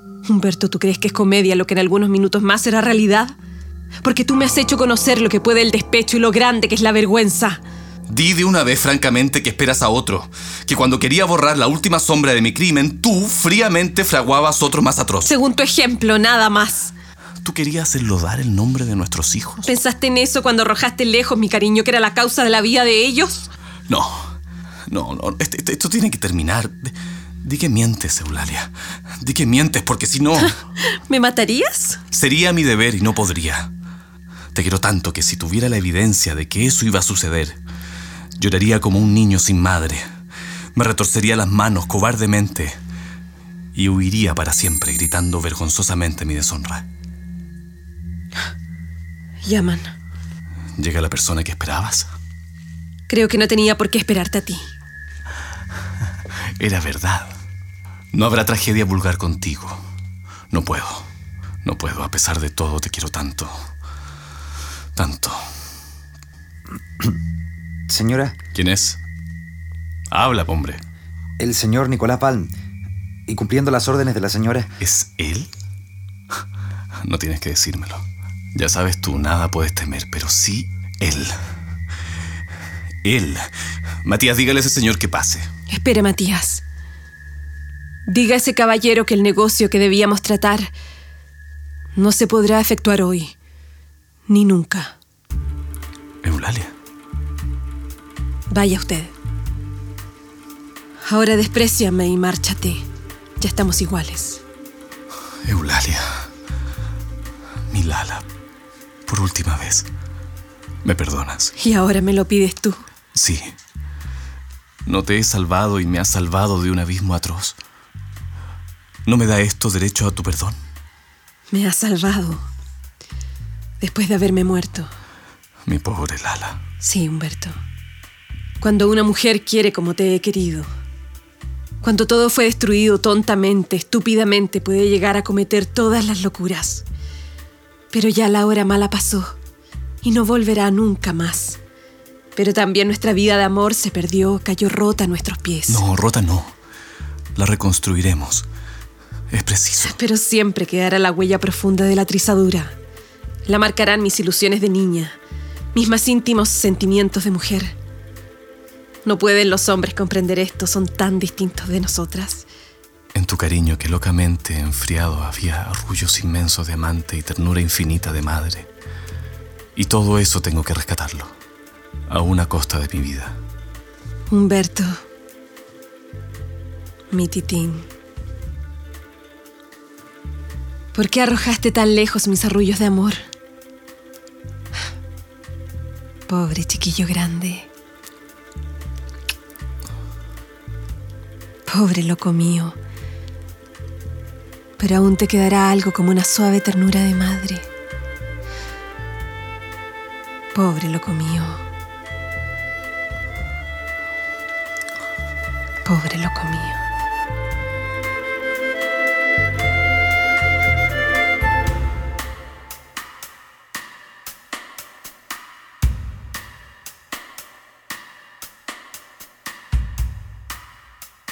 Humberto, ¿tú crees que es comedia lo que en algunos minutos más será realidad? Porque tú me has hecho conocer lo que puede el despecho y lo grande que es la vergüenza. Di de una vez francamente que esperas a otro, que cuando quería borrar la última sombra de mi crimen, tú fríamente fraguabas otro más atroz. Según tu ejemplo, nada más. ¿Tú querías enlodar el nombre de nuestros hijos? ¿Pensaste en eso cuando arrojaste lejos mi cariño, que era la causa de la vida de ellos? No, no, no, este- este- esto tiene que terminar. Di- Di que mientes, Eulalia. Di que mientes, porque si no... ¿Me matarías? Sería mi deber y no podría. Te quiero tanto que si tuviera la evidencia de que eso iba a suceder, lloraría como un niño sin madre. Me retorcería las manos cobardemente y huiría para siempre gritando vergonzosamente mi deshonra. Llaman. Llega la persona que esperabas. Creo que no tenía por qué esperarte a ti. Era verdad. No habrá tragedia vulgar contigo. No puedo. No puedo. A pesar de todo, te quiero tanto. Tanto. Señora, ¿Quién es? Habla, hombre. el señor Nicolás Palm. Y cumpliendo las órdenes de la señora. ¿Es él? No tienes que decírmelo. Ya sabes tú, nada puedes temer, pero sí él. Él. Matías, dígale a ese señor que pase. Espere, Matías. Diga a ese caballero que el negocio que debíamos tratar no se podrá efectuar hoy, ni nunca. Eulalia. Vaya usted. Ahora despreciame y márchate. Ya estamos iguales. Eulalia. Mi Lala. Por última vez. ¿Me perdonas? Y ahora me lo pides tú. Sí. No te he salvado y me has salvado de un abismo atroz. ¿No me da esto derecho a tu perdón? Me has salvado. Después de haberme muerto. Mi pobre Lala. Sí, Humberto. Cuando una mujer quiere como te he querido. Cuando todo fue destruido tontamente, estúpidamente, puede llegar a cometer todas las locuras. Pero ya la hora mala pasó y no volverá nunca más. Pero también nuestra vida de amor se perdió, cayó rota a nuestros pies. No, rota no. La reconstruiremos. Es preciso. Pero siempre quedará la huella profunda de la trizadura. La marcarán mis ilusiones de niña, mis más íntimos sentimientos de mujer. No pueden los hombres comprender esto, son tan distintos de nosotras. En tu cariño que locamente enfriado había arrullos inmensos de amante y ternura infinita de madre. Y todo eso tengo que rescatarlo. A una costa de mi vida. Humberto, mi titín. ¿Por qué arrojaste tan lejos mis arrullos de amor? Pobre chiquillo grande. Pobre loco mío. Pero aún te quedará algo como una suave ternura de madre. Pobre loco mío. Pobre loco mío.